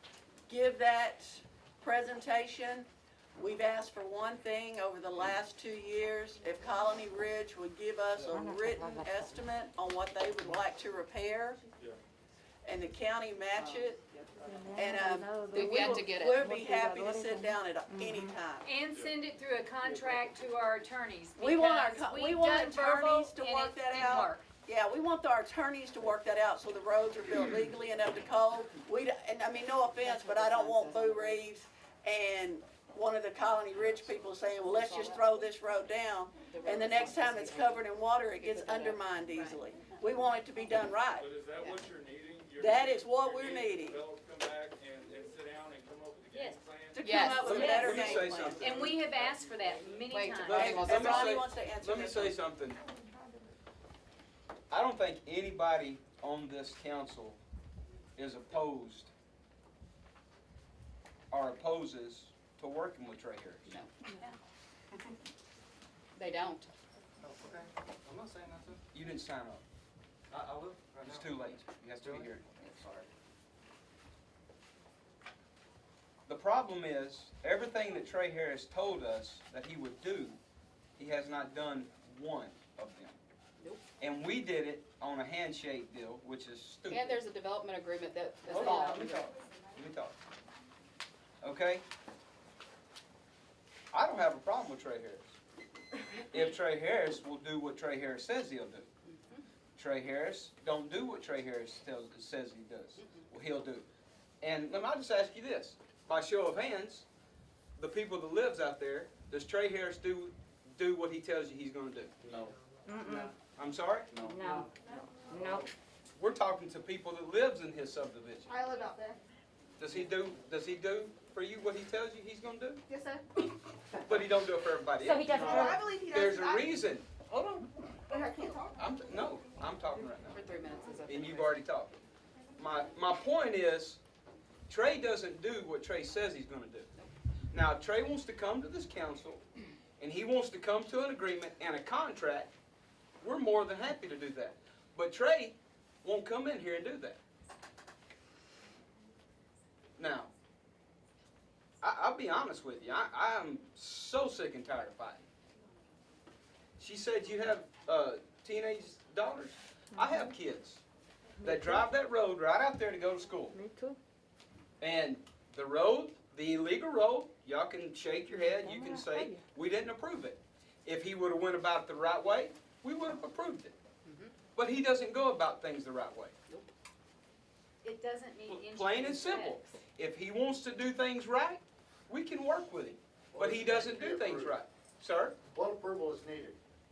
give that presentation. We've asked for one thing over the last two years, if Colony Ridge would give us a written estimate on what they would like to repair, and the county match it, and, um, We've got to get it. We'll be happy to sit down at any time. And send it through a contract to our attorneys. We want our because co- we've we want done verbal attorneys to and work it that didn't out. work. Yeah, we want our attorneys to work that out so the roads are built legally and up to code. We, d- and I mean, no offense, but I don't want Boo Reeves and one of the Colony Ridge people saying, well, let's just throw this road down. And the next time it's covered in water, it gets undermined easily. We want it to be done right. But is that what you're needing? You're- That is what you're we're needing. Develop, come back and, and sit down and come up with a game Yes. To plan? come up with a better Let me say game plan. something. And we have asked for that many Wait, times. Let me- And- let And me say- Ronnie wants to answer Let me this. say something. I don't think anybody on this council is opposed or opposes to working with Trey Harris. No. They don't. Okay, I'm not saying nothing. You didn't sign up. I, I look right now. It's too late. You have to be here. Sorry. The problem is, everything that Trey Harris told us that he would do, he has not done one of them. Nope. And we did it on a handshake deal, which is stupid. And there's a development agreement that is Hold on, involved. Oh, let me talk, let me talk. Okay? I don't have a problem with Trey Harris. If Trey Harris will do what Trey Harris says he'll do. Trey Harris don't do what Trey Harris tells, says he does, well, he'll do. And let me, I'll just ask you this, by show of hands, the people that lives out there, does Trey Harris do, do what he tells you he's gonna do? No. I'm sorry? No, no. We're talking to people that lives in his subdivision. I live out there. Does he do, does he do for you what he tells you he's gonna do? Yes, sir. But he don't do it for everybody So he else. doesn't, Well, I really- believe he does. Uh, There's a I- reason, hold on, I can't talk. I'm, no, I'm talking right now, For three minutes is up. and you've already talked. My, my point is, Trey doesn't do what Trey says he's gonna do. Now, if Trey wants to come to this council, and he wants to come to an agreement and a contract, we're more than happy to do that. But Trey won't come in here and do that. Now, I, I'll be honest with you, I, I'm so sick and tired of fighting. She said you have uh, teenage daughters. I have kids that drive that road right out there to go to school. me too. And the road, the illegal road, y'all can shake your head, you can say, we didn't approve it. If he would've went about it the right way, we would've approved it. But he doesn't go about things the right way. It doesn't meet engineering Plain and simple. specs. If he wants to do things right, we can work with him, but he doesn't do things right. Sir, What approval is needed?